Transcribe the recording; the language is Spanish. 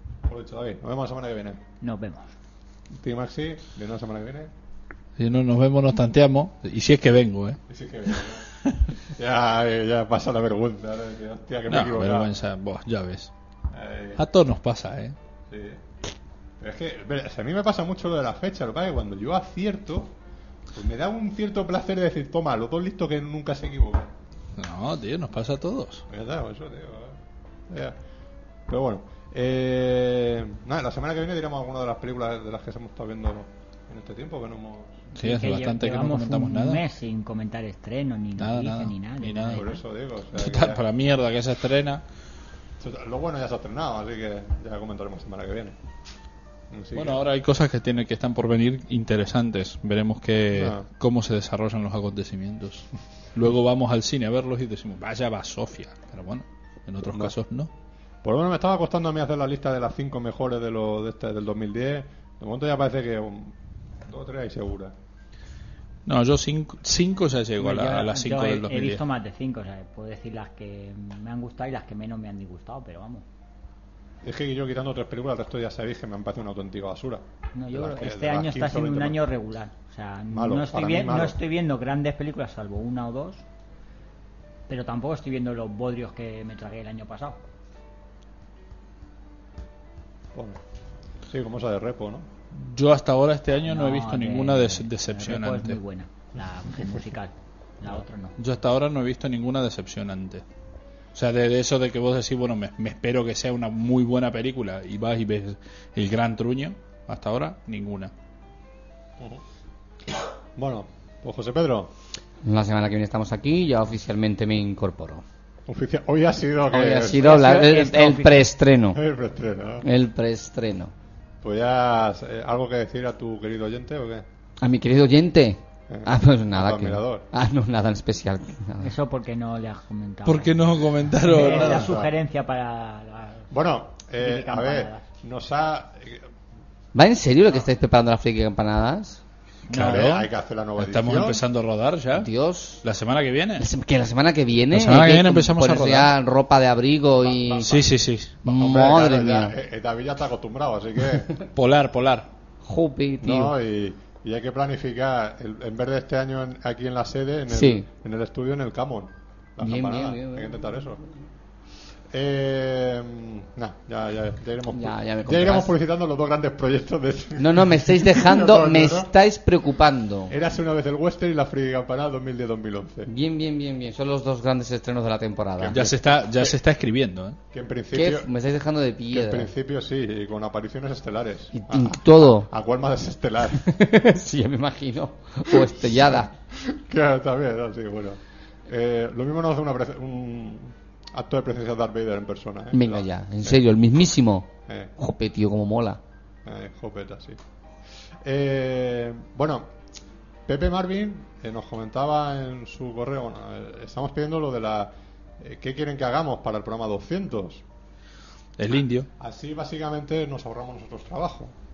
Por lo dicho, David, nos vemos la semana que viene. Nos vemos. Team Maxi, de una semana que viene. Si no nos vemos, nos tanteamos. Y si es que vengo, ¿eh? Y sí que- ya, eh, ya pasa la vergüenza. ¿no? Que, hostia, que me he No, equivocado. vergüenza. Ah. Buah, ya ves. Eh, A todos nos pasa, ¿eh? sí. Pero es que ver, o sea, a mí me pasa mucho lo de la fecha. Lo que pasa es que cuando yo acierto, pues me da un cierto placer de decir, toma, los dos listos que nunca se equivocan. No, tío, nos pasa a todos. Ya está, pues eso, tío. Ya. Pero bueno, eh, nada, la semana que viene diremos alguna de las películas de las que hemos estado viendo en este tiempo que no hemos. Sí, hace Que lle- bastante que no llevamos comentamos un nada. mes sin comentar estreno, ni Nada, noticias, nada, ni nada. ni nada. Por eso digo, o sea, que Total, ya- para mierda que se estrena. lo bueno ya se ha estrenado, así que ya comentaremos la semana que viene. Así Bueno, que- ahora hay cosas que tienen que están por venir interesantes. Veremos que, Ah. cómo se desarrollan los acontecimientos. Luego vamos al cine a verlos y decimos, vaya va Sofía. Pero bueno, en otros No. casos no. Por lo menos me estaba costando a mí hacer la lista de las 5 mejores de lo, de este, del 2010. De momento ya parece que um, dos o tres hay seguras. No, yo cinco, cinco ya llego a, la- Yo- a las 5 yo he- del He 2010. visto más de 5, o sea, puedo decir las que me han gustado y las que menos me han disgustado, pero vamos. Es que yo quitando tres películas, el resto ya sabéis que me han parecido una auténtica basura. No, De yo las creo- que- de este las año está 15 o siendo un 20 año regular. O sea, Malo, no, estoy para mí bien, no malo. estoy viendo grandes películas salvo una o dos, pero tampoco estoy viendo los bodrios que me tragué el año pasado. Bueno. Sí, como esa de repo, ¿no? Yo hasta ahora este año no, he No, visto de- ninguna de- des- de- de- Es muy decepcionante. buena, la musical. La otra no. Yo hasta ahora no he visto ninguna decepcionante. O sea, de, de eso de que vos decís, bueno, me, me espero que sea una muy buena película y vas y ves el gran truño, hasta ahora ninguna. Bueno, pues José Pedro, La semana que viene estamos aquí, ya oficialmente me incorporo. oficia- hoy ha sido. que- Hoy ha sido la- el, el preestreno. El preestreno. ¿no? El preestreno. Pues ya, eh, ¿algo que decir a tu querido oyente o qué? A mi querido oyente. Ah, pues nada. tu que- admirador. ah, no, nada en especial. Nada. Eso porque no le has comentado. ¿Por qué no comentaron Es la nada? sugerencia para la- Bueno, eh, Típica a ver, campanada. nos ha. eh, ¿Va en serio lo que estáis preparando las friki campanadas? hombre, hay que hacer la nueva Estamos edición. empezando a rodar ya. Dios. La semana que viene. La sem- Que la semana que viene. La semana hay que viene empezamos a ponerse rodar. ya ropa de abrigo y. Sí, sí, sí. Hombre, Madre claro, ya, mía. eh, eh, David ya está acostumbrado, así que. Polar, polar. Jupi, tío. no, y, y hay que planificar, el- en vez de este año en- aquí en la sede, en el, Sí. en el estudio, en el Camon. La Bien, campanada. bien, bien, bien. Hay que intentar eso. Eh, nah, ya, ya, ya iremos, Ya, pu- ya me iremos contarás. publicitando los dos grandes proyectos de este- No, no, me estáis Yo dejando, no, Eh. me yo no. estáis preocupando. Érase una vez el western y la friki campanada 2010-2011. Bien, bien, bien, bien. Son los dos grandes estrenos de la temporada. Ya se está, ya se está escribiendo. ¿eh? Que en ¿Qué? principio, Me estáis dejando de que en piedra. principio sí, y con apariciones estelares. Y, Ah, y todo. ¿A cuál más estelar? sí, ya me imagino. O estellada. Claro, también, ¿no? Sí, bueno. Eh, lo mismo nos hace una prece- un acto de presencia de Darth Vader en persona. ¿eh? Venga Claro. ya, en serio, el mismísimo. Eh, Jope, tío, como mola. eh, Jopeta, sí. Eh, bueno, Pepe Marvin eh, nos comentaba en su correo, bueno, eh, estamos pidiendo lo de la... eh, ¿Qué quieren que hagamos para el programa 200? El indio. Así básicamente nos ahorramos nosotros trabajo